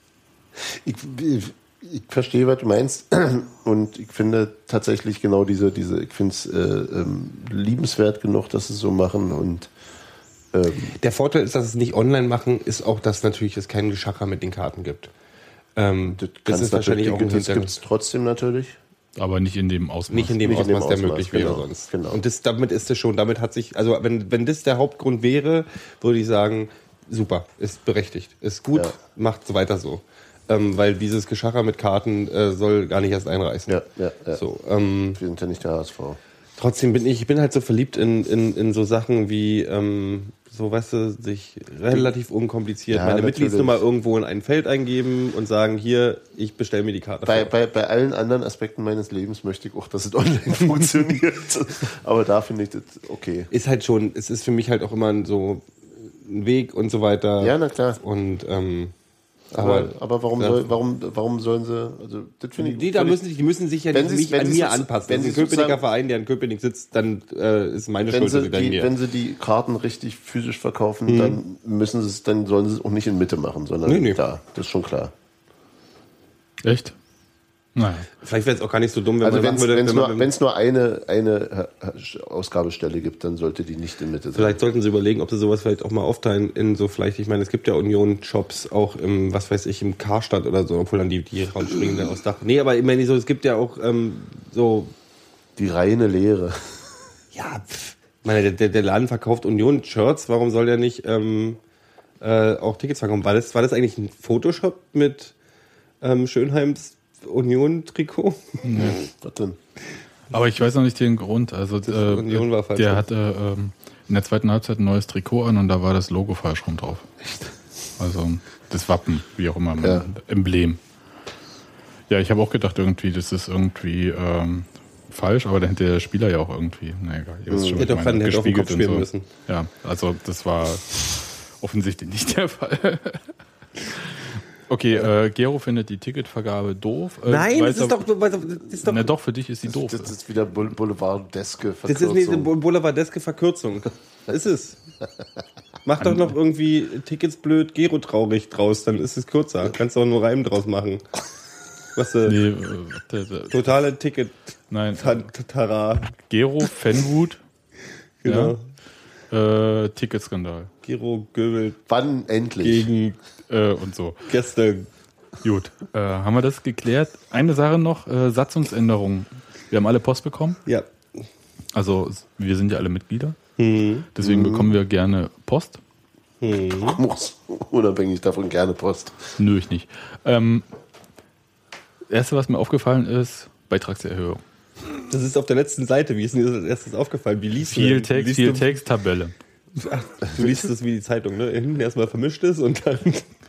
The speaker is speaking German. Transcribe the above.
Ich, ich, verstehe, was du meinst. Und ich finde tatsächlich genau diese, diese ich finde es äh, ähm, liebenswert genug, dass sie es so machen. Und ähm, der Vorteil ist, dass es nicht online machen, ist auch, dass natürlich es keinen Geschacher mit den Karten gibt. Ähm, das, kann's ist wahrscheinlich auch ein das gibt es trotzdem natürlich. Aber nicht in dem Ausmaß. Nicht in dem Nicht in dem Ausmaß, der Ausmaß, möglich genau, wäre sonst. genau. Und das, damit ist es schon, damit hat sich, also wenn, wenn das der Hauptgrund wäre, würde ich sagen, super, ist berechtigt, ist gut, Ja. macht so weiter so. Ähm, weil dieses Geschacher mit Karten äh, soll gar nicht erst einreißen. Ja, ja, ja. So, ähm, Wir sind ja nicht der HSV. Trotzdem bin ich, ich bin halt so verliebt in, in, in so Sachen wie, ähm, so weißt du, sich relativ unkompliziert Ja, meine natürlich. Mitgliedsnummer irgendwo in ein Feld eingeben und sagen, hier, ich bestelle mir die Karte. Bei, bei, bei allen anderen Aspekten meines Lebens möchte ich auch, dass es online funktioniert. Aber da finde ich das okay. ist halt schon, es ist für mich halt auch immer so ein Weg und so weiter. Ja, na klar. Und ähm, Aber, aber, aber warum, soll, warum, warum sollen sie, also das finde ich. die, da müssen, die müssen sich ja Wenn nicht wenn an mir anpassen. wenn ein sie Köpenicker Verein, der in Köpenick sitzt, dann äh, ist meine wenn Schuld, sie, die, gehe. wenn sie die Karten richtig physisch verkaufen, Mhm. dann müssen sie es, dann sollen sie es auch nicht in Mitte machen, sondern Nee, nee. da. Das ist schon klar. Echt? Naja. Vielleicht wäre es auch gar nicht so dumm, wenn Also man sagen würde, es wenn nur, man, wenn's nur eine, eine äh, Ausgabestelle gibt, dann sollte die nicht in Mitte sein. Vielleicht sollten sie überlegen, ob sie sowas vielleicht auch mal aufteilen in so vielleicht, ich meine, es gibt ja Union-Shops auch im, was weiß ich, im Karstadt oder so, obwohl dann die, die rausspringen dann aus Dach. Nee, aber ich meine, so, es gibt ja auch ähm, so, Die reine Lehre. ja, pff, ich meine, der, der, der Laden verkauft Union-Shirts, warum soll der nicht ähm, äh, auch Tickets verkaufen? War das, war das eigentlich ein Photoshop mit ähm, Schönheims Union-Trikot? Was denn? Aber ich weiß noch nicht den Grund. Also äh, Union war falsch der hatte ähm, in der zweiten Halbzeit ein neues Trikot an und da war das Logo falsch rum drauf. Echt? Also das Wappen, wie auch immer, Ja. Emblem. Ja, ich habe auch gedacht irgendwie, das ist irgendwie ähm, falsch, aber dann hätte der Spieler ja auch irgendwie, na egal, ihr wisst schon, ich den Kopf und spielen müssen. Ja, also das war offensichtlich nicht der Fall. Okay, äh, Gero findet die Ticketvergabe doof. Äh, Nein, das ist doch, das ist doch Na doch, für dich ist sie doof. Das ist wieder Boul- Boulevardeske Das ist eine Verkürzung. Boulevardeske Verkürzung. Das ist es. Mach doch noch irgendwie Tickets blöd, Gero traurig draus, dann ist es kürzer. Kannst du auch nur Reim draus machen. Was äh, Nee, äh, der, der, totale Ticket nein, Tara. Gero, Fenwut, Genau. äh, Ticketskandal Gero Göbel Wann endlich? gegen äh, und so. Gäste. Gut, äh, haben wir das geklärt? Eine Sache noch, äh, Satzungsänderung. Wir haben alle Post bekommen, Ja. also wir sind ja alle Mitglieder, Mhm. deswegen bekommen wir gerne Post. Muss unabhängig davon gerne Post. Nö, ich nicht. Ähm, erste, was mir aufgefallen ist, Beitragserhöhung. Das ist auf der letzten Seite. Wie ist mir das als erstes aufgefallen? Wie liest du Viel denn? Text, liest viel du, Text, Tabelle. Ach, du liest das wie die Zeitung, ne? Hinten erstmal vermischt ist und dann.